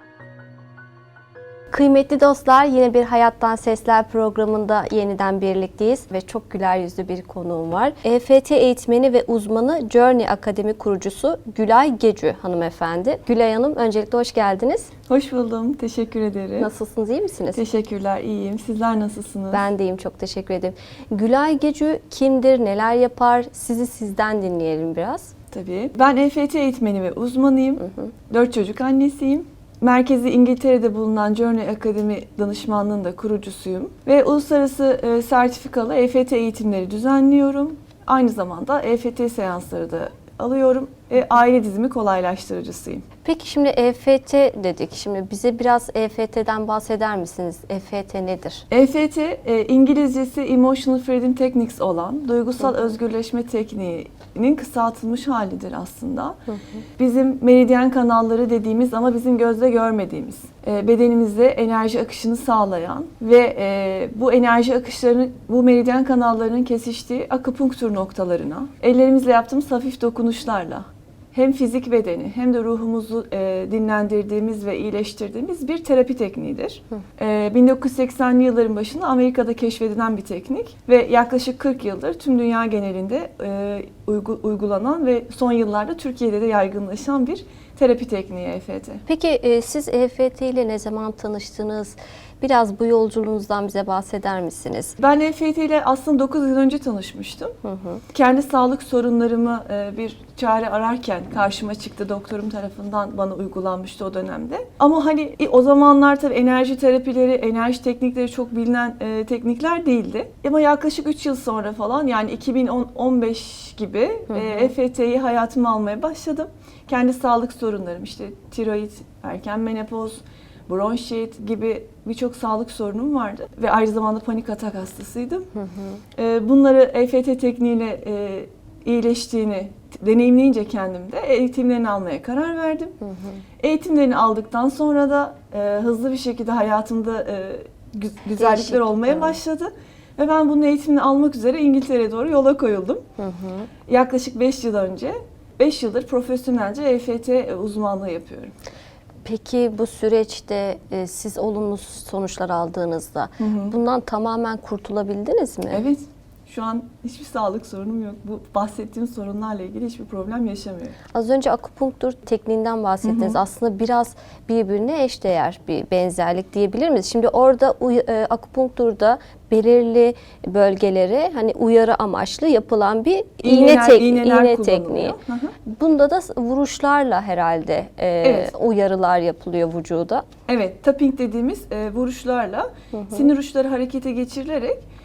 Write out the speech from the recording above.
Kıymetli dostlar yine bir Hayattan Sesler programında yeniden birlikteyiz ve çok güler yüzlü bir konuğum var. EFT eğitmeni ve uzmanı Journey Akademi kurucusu Gülay Gecü hanımefendi. Gülay Hanım öncelikle hoş geldiniz. Hoş buldum. Teşekkür ederim. Nasılsınız iyi misiniz? Teşekkürler. iyiyim. Sizler nasılsınız? Ben deyim çok teşekkür ederim. Gülay Gecü kimdir, neler yapar? Sizi sizden dinleyelim biraz. Tabii. Ben EFT eğitmeni ve uzmanıyım. Dört çocuk annesiyim. Merkezi İngiltere'de bulunan Journey Akademi danışmanlığının da kurucusuyum. Ve uluslararası e, sertifikalı EFT eğitimleri düzenliyorum. Aynı zamanda EFT seansları da alıyorum. Ve aile dizimi kolaylaştırıcısıyım. Peki şimdi EFT dedik. Şimdi bize biraz EFT'den bahseder misiniz? EFT nedir? EFT e, İngilizcesi Emotional Freedom Techniques olan duygusal özgürleşme tekniğinin kısaltılmış halidir aslında. Bizim meridyen kanalları dediğimiz ama bizim gözle görmediğimiz, e, bedenimizde enerji akışını sağlayan ve e, bu enerji akışlarını bu meridyen kanallarının kesiştiği akupunktur noktalarına ellerimizle yaptığımız hafif dokunuşlarla hem fizik bedeni hem de ruhumuzu e, dinlendirdiğimiz ve iyileştirdiğimiz bir terapi tekniğidir. E, 1980'li yılların başında Amerika'da keşfedilen bir teknik ve yaklaşık 40 yıldır tüm dünya genelinde e, uygu- uygulanan ve son yıllarda Türkiye'de de yaygınlaşan bir terapi tekniği EFT. Peki e, siz EFT ile ne zaman tanıştınız? Biraz bu yolculuğunuzdan bize bahseder misiniz? Ben EFT ile aslında 9 yıl önce tanışmıştım. Kendi sağlık sorunlarımı e, bir çare ararken karşıma çıktı. Doktorum tarafından bana uygulanmıştı o dönemde. Ama hani e, o zamanlar tabii enerji terapileri, enerji teknikleri çok bilinen e, teknikler değildi. Ama yaklaşık 3 yıl sonra falan yani 2015 gibi e, EFT'yi hayatıma almaya başladım. Kendi sağlık sorunlarım işte tiroid, erken menopoz, bronşit gibi birçok sağlık sorunum vardı ve aynı zamanda panik atak hastasıydım. Ee, Bunları EFT tekniğiyle e, iyileştiğini deneyimleyince kendimde eğitimlerini almaya karar verdim. Eğitimlerini aldıktan sonra da e, hızlı bir şekilde hayatımda e, gü- güzellikler Değişiklik, olmaya evet. başladı. Ve ben bunun eğitimini almak üzere İngiltere'ye doğru yola koyuldum. Yaklaşık 5 yıl önce, 5 yıldır profesyonelce EFT uzmanlığı yapıyorum. Peki bu süreçte e, siz olumlu sonuçlar aldığınızda bundan tamamen kurtulabildiniz mi? Evet. Şu an hiçbir sağlık sorunum yok. Bu bahsettiğim sorunlarla ilgili hiçbir problem yaşamıyorum. Az önce akupunktur tekniğinden bahsettiniz. Aslında biraz birbirine eşdeğer bir benzerlik diyebilir miyiz? Şimdi orada e, akupunkturda belirli bölgelere hani uyarı amaçlı yapılan bir iğne, İğneler- tek- iğneler iğne tekniği. Hı hı. Bunda da vuruşlarla herhalde e, Evet. uyarılar yapılıyor vücuda. Evet, tapping dediğimiz e, vuruşlarla sinir uçları harekete geçirilerek